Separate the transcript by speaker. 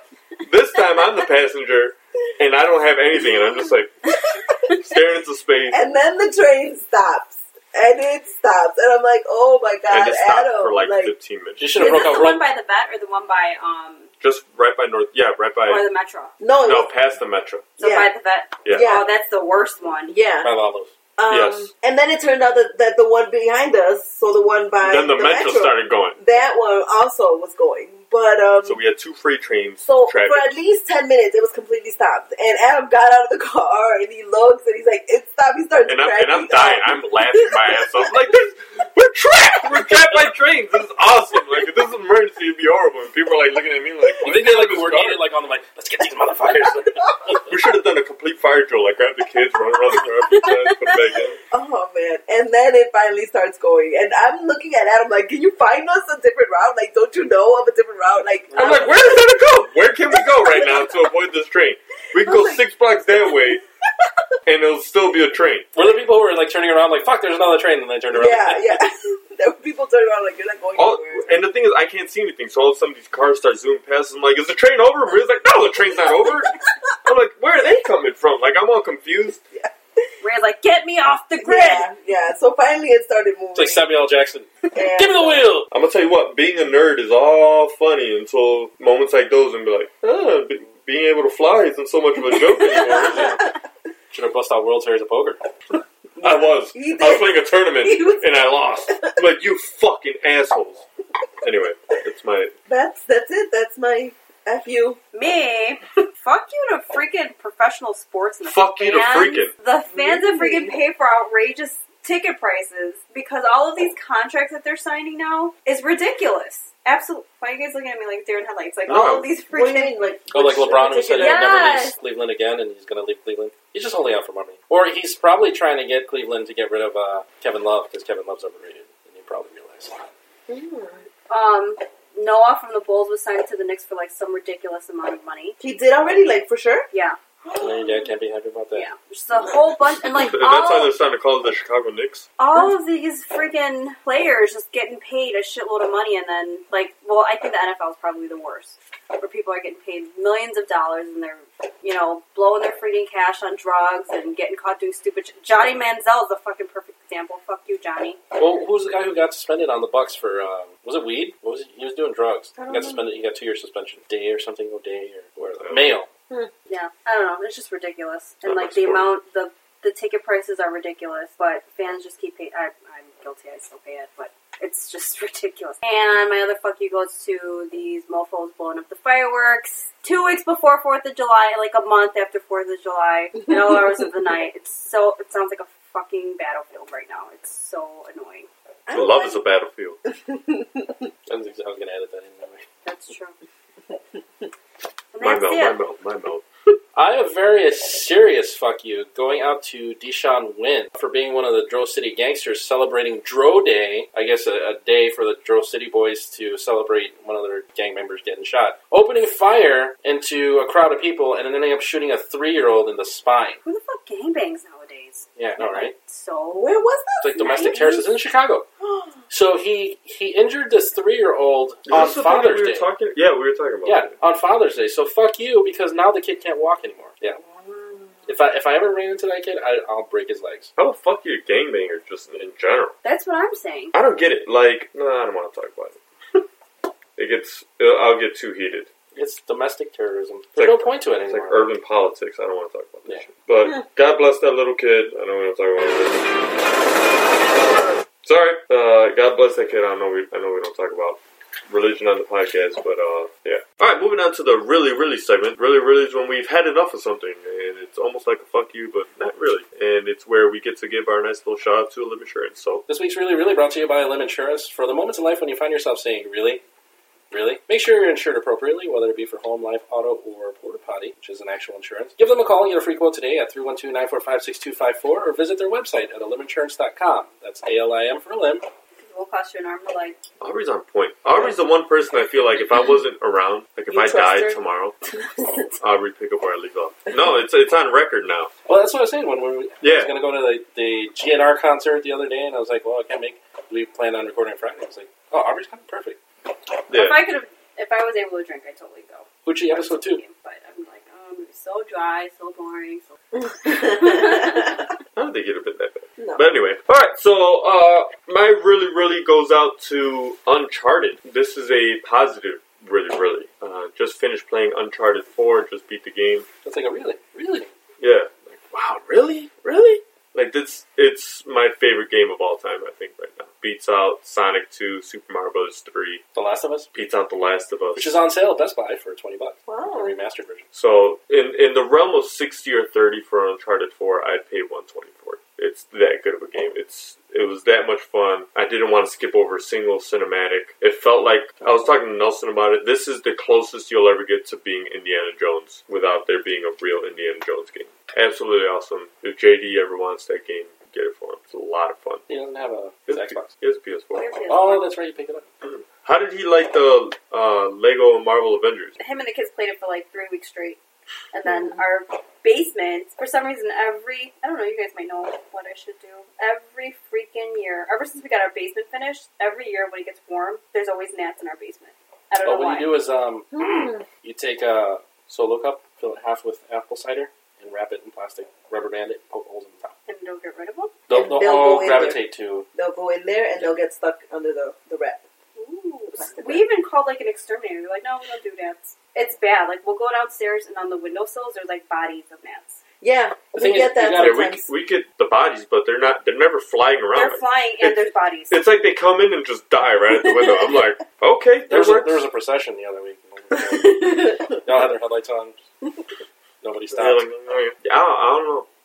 Speaker 1: This time I'm the passenger and I don't have anything, and I'm just like staring into space.
Speaker 2: And then the train stops. And it stops. And I'm like, oh my
Speaker 1: and
Speaker 2: god,
Speaker 1: it stopped
Speaker 2: Adam.
Speaker 1: for like,
Speaker 2: like,
Speaker 1: 15 minutes.
Speaker 3: You
Speaker 1: Just,
Speaker 3: should have
Speaker 4: Is
Speaker 3: broke
Speaker 4: this
Speaker 3: out.
Speaker 4: the one
Speaker 3: Run.
Speaker 4: by the vet or the one by, um,
Speaker 1: right by North. Yeah, right
Speaker 4: or
Speaker 1: by.
Speaker 4: the metro?
Speaker 2: Oh, no, it
Speaker 1: No,
Speaker 2: was-
Speaker 1: past the metro.
Speaker 4: So
Speaker 2: Yeah.
Speaker 4: by the vet?
Speaker 1: Yeah.
Speaker 2: Yeah.
Speaker 4: Oh, that's the worst one.
Speaker 2: yeah.
Speaker 3: By Lalo's.
Speaker 2: Um,
Speaker 1: Yes.
Speaker 2: And then it turned out that, that the one behind us, so the one by
Speaker 1: then the, metro, started going.
Speaker 2: that one also was going. But um,
Speaker 1: So we had two freight trains.
Speaker 2: So
Speaker 1: traffic.
Speaker 2: for at least ten minutes, it was completely stopped. And Adam got out of the car and he looks and he's like, "It's stopped." He starts
Speaker 1: and I'm, and I'm
Speaker 2: cracking
Speaker 1: dying. I'm
Speaker 2: up.
Speaker 1: laughing my ass off. I'm like, this, we're trapped. We're trapped by trains. This is awesome. Like, if this is an emergency, it'd be horrible. And people are like looking at me like, what
Speaker 3: You think they like
Speaker 1: the fuck is going
Speaker 3: coordinated like on the like? Let's get these motherfuckers.
Speaker 1: on? we should have done a complete fire drill. Like, grab the kids, run around the car, put them back in.
Speaker 2: Oh man! And then it finally starts going, and I'm looking at Adam like, "Can you find us a different route? Like, don't you know of a different route? Like,
Speaker 1: I'm like, where is that to go? Where can we go right now to avoid this train? We can go six blocks that way, and it'll still be a train.
Speaker 3: Were the people who were like turning around like fuck? There's another train, and they turned around.
Speaker 2: yeah, yeah." there were people turn around like, "You're not going
Speaker 1: All,
Speaker 2: anywhere."
Speaker 1: and the thing is, I can't see anything. So all of a sudden, these cars start zooming past. I'm like, "Is the train over?" Maria's like, "No, the train's not over." I'm like, "Where are they coming from?" Like, I'm all confused.
Speaker 4: Rhea's like, get me off the grid!
Speaker 2: Yeah, yeah. So finally, it started moving.
Speaker 3: It's like Samuel L. Jackson.
Speaker 2: and-
Speaker 3: Give me the wheel.
Speaker 1: I'm gonna tell you what, being a nerd is all funny until moments like those, and be like, "Huh, be, being able to fly isn't so much of a joke anymore." Is it?
Speaker 3: Should have bust out World Series of Poker.
Speaker 1: I was.
Speaker 2: You
Speaker 1: I was
Speaker 2: did.
Speaker 1: playing a tournament
Speaker 2: You was-
Speaker 1: and I lost. I'm like you fucking assholes. Anyway, it's my
Speaker 2: That's that's it. That's my fu.
Speaker 4: Me? Fuck you to freaking professional sports and the
Speaker 1: Fuck you to
Speaker 4: fans.
Speaker 1: freaking.
Speaker 4: The fans that
Speaker 2: Really?
Speaker 4: freaking pay for outrageous ticket prices because all of these contracts that they're signing now is ridiculous. Absolutely. Why are you guys looking at me like deer in headlights? Like
Speaker 1: No.
Speaker 4: all of these
Speaker 2: What do you
Speaker 4: freaking.
Speaker 2: mean, like?
Speaker 3: Oh, like LeBron who said he'd never leaves
Speaker 4: Yes.
Speaker 3: Cleveland again, and he's going to leave Cleveland. He's just holding out for money, or he's probably trying to get Cleveland to get rid of uh, Kevin Love because Kevin Love's overrated, and he probably realized that.
Speaker 4: Um, Noah from the Bulls was signed to the Knicks for like some ridiculous amount of money.
Speaker 2: He did already, like for sure.
Speaker 4: Yeah.
Speaker 3: No, your dad can't be happy about that.
Speaker 4: Yeah, just a whole bunch, and like
Speaker 1: And that's how
Speaker 4: all,
Speaker 1: they're starting to call it the Chicago Knicks.
Speaker 4: all of these freaking players just getting paid a shitload of money, and then like, well, I think the NFL is probably the worst, where people are getting paid millions of dollars and they're, you know, blowing their freaking cash on drugs and getting caught doing stupid. Sh- Johnny Manziel is a fucking perfect example. Fuck you, Johnny.
Speaker 3: Well, who was the guy who got suspended on the Bucks for? Um, was it weed? What was it? He was doing drugs. He
Speaker 2: I don't
Speaker 3: got
Speaker 2: know.
Speaker 3: suspended. He got two year suspension. Day or something. O'Day or
Speaker 1: Oh.
Speaker 3: whatever. Mail.
Speaker 4: Yeah, I don't know. It's just ridiculous, and
Speaker 1: Not my
Speaker 4: like the
Speaker 1: sport.
Speaker 4: amount the the ticket prices are ridiculous, but fans just keep paying. I, I'm guilty. I still pay it, but it's just ridiculous. And my other fuck you goes to these mofo's blowing up the fireworks two weeks before Fourth of July, like a month after Fourth of July, in all hours of the night. It's so. It sounds like a fucking battlefield right now. It's so annoying.
Speaker 2: I don't
Speaker 1: Love
Speaker 2: like-
Speaker 1: is a battlefield.
Speaker 3: I was, I was gonna edit that in. Anyway.
Speaker 4: That's true. And
Speaker 1: My
Speaker 4: that's
Speaker 1: mouth, my
Speaker 4: it.
Speaker 1: mouth, my mouth.
Speaker 3: I have very serious fuck you going out to Deshaun Wynn for being one of the Dro City gangsters celebrating Dro Day. I guess a, a day for the Dro City boys to celebrate one of their gang members getting shot. Opening fire into a crowd of people and then ending up shooting a three year old in the spine.
Speaker 4: Who the fuck gangbangs nowadays?
Speaker 3: Yeah, no, right?
Speaker 4: So
Speaker 2: Where was
Speaker 3: It's
Speaker 2: this?
Speaker 3: like domestic terrorists It's in Chicago. So he he injured this three year old
Speaker 1: Is
Speaker 3: on
Speaker 1: this the thing that
Speaker 3: Father's
Speaker 1: we were
Speaker 3: Day.
Speaker 1: Talking? Yeah, we were talking about
Speaker 3: Yeah,
Speaker 1: it.
Speaker 3: on Father's Day. So fuck you because now the kid can't walk anymore. Yeah. If I if I ever ran into that kid, I, I'll break his legs.
Speaker 1: How the fuck are you a gangbanger just in general?
Speaker 4: that's what I'm saying.
Speaker 1: I don't get it. Like, no, I don't want to talk about it. it gets, uh, I'll get too heated.
Speaker 3: It's domestic terrorism.
Speaker 1: It's
Speaker 3: There's
Speaker 1: like-
Speaker 3: no point to it
Speaker 1: It's like
Speaker 3: anymore.
Speaker 1: urban politics. I don't want to talk about that
Speaker 3: Yeah.
Speaker 1: shit. But God bless that little kid. I don't want to talk about it. Sorry. Uh, God bless that kid. I know we. I know we don't talk about religion on the podcast, but uh, yeah. All right, moving on to the really, really segment. Really, really is when we've had enough of something, and it's almost like a fuck you, but not really. And it's where we get to give our nice little shout out to Olivia Insurance. So
Speaker 3: This week's Really Really brought to you by Lim Insurance. For the moments in life when you find yourself saying really, really, make sure you're insured appropriately, whether it be for home, life, auto, or porta potty, which is an actual insurance. Give them a call and get a free quote today at 312-945-6254 or visit their website at aliminsurance.com. That's A-L-I-M for limb.
Speaker 4: It will cost you an arm and a leg.
Speaker 1: Aubrey's on point. Aubrey's the one person I feel like if I wasn't around, like if
Speaker 2: You
Speaker 1: I
Speaker 2: trust
Speaker 1: died
Speaker 2: her?
Speaker 1: tomorrow, Aubrey pick up where I leave off. No, it's it's on record now.
Speaker 3: Well, that's what I was saying when we were
Speaker 1: Yeah.
Speaker 3: I was going to go to the, the GNR concert the other day, and I was like, well, I can't make, we planned on recording Friday. I was like, oh, Aubrey's coming, perfect.
Speaker 1: Yeah.
Speaker 4: If I could have, if I was able to drink, I'd totally go.
Speaker 3: Gucci episode two.
Speaker 4: But I'm like, oh, I'm gonna be so dry, so boring. So
Speaker 1: How did they get a bit that bad?
Speaker 2: No.
Speaker 1: But anyway, all right. So uh, my really, really goes out to Uncharted. This is a positive, really, really. Uh, just finished playing Uncharted Four and just beat the game.
Speaker 3: That's like a really, really.
Speaker 1: Yeah. Like, wow, really? Really? Like this it's my favorite game of all time, I think, right now. Beats out Sonic Two, Super Mario Bros. Three,
Speaker 3: The Last of Us,
Speaker 1: beats out The Last of Us.
Speaker 3: which is on sale at Best Buy for 20 bucks. The
Speaker 2: Wow.
Speaker 3: remastered version.
Speaker 1: so in in the realm of sixty or thirty for Uncharted Four, I'd pay one twenty for it. It's that good of a game. It's it was that much fun. I didn't want to skip over a single cinematic. It felt like I was talking to Nelson about it. This is the closest you'll ever get to being Indiana Jones without there being a real Indiana Jones game. Absolutely awesome. If JD ever wants that game, get it for him. It's a lot of fun.
Speaker 3: He doesn't have a his
Speaker 1: It's,
Speaker 3: Xbox.
Speaker 1: it's PS4.
Speaker 3: Oh, that's right. You picked it up.
Speaker 1: How did he like the uh, Lego and Marvel Avengers?
Speaker 4: Him and the kids played it for like three weeks straight, and then our basement. For some reason, every I don't know. You guys might know what I should do. Every freaking year, ever since we got our basement finished, every year when it gets warm, there's always gnats in our basement. I don't
Speaker 3: But
Speaker 4: know why.
Speaker 3: what you do is um, you take a solo cup, fill it half with apple cider, and wrap it in plastic, rubber band it, poke holes in the top.
Speaker 4: and don't get rid of them.
Speaker 3: They'll,
Speaker 2: And
Speaker 3: they'll
Speaker 2: they'll
Speaker 3: all
Speaker 2: go in
Speaker 3: gravitate to.
Speaker 2: They'll go in there and they'll get stuck under the, the wrap.
Speaker 4: Ooh. We even called like an exterminator. They're like, no, we don't do gnats. It's bad. Like we'll go downstairs and on the windowsills there's like bodies of gnats.
Speaker 2: Yeah,
Speaker 3: The
Speaker 2: we
Speaker 3: thing is,
Speaker 2: get that
Speaker 3: you gotta-
Speaker 1: Yeah, we,
Speaker 2: sometimes.
Speaker 1: we get the bodies, but they're not. They're never flying around.
Speaker 4: They're flying and there's bodies.
Speaker 1: It's like they come in and just die right at the window. I'm like, okay, that
Speaker 3: There's a,
Speaker 1: works.
Speaker 3: there was a procession the other week. they all had their headlights on. Nobody
Speaker 1: Yeah,
Speaker 3: stopped.
Speaker 1: like, oh, yeah. I, don't, I don't know.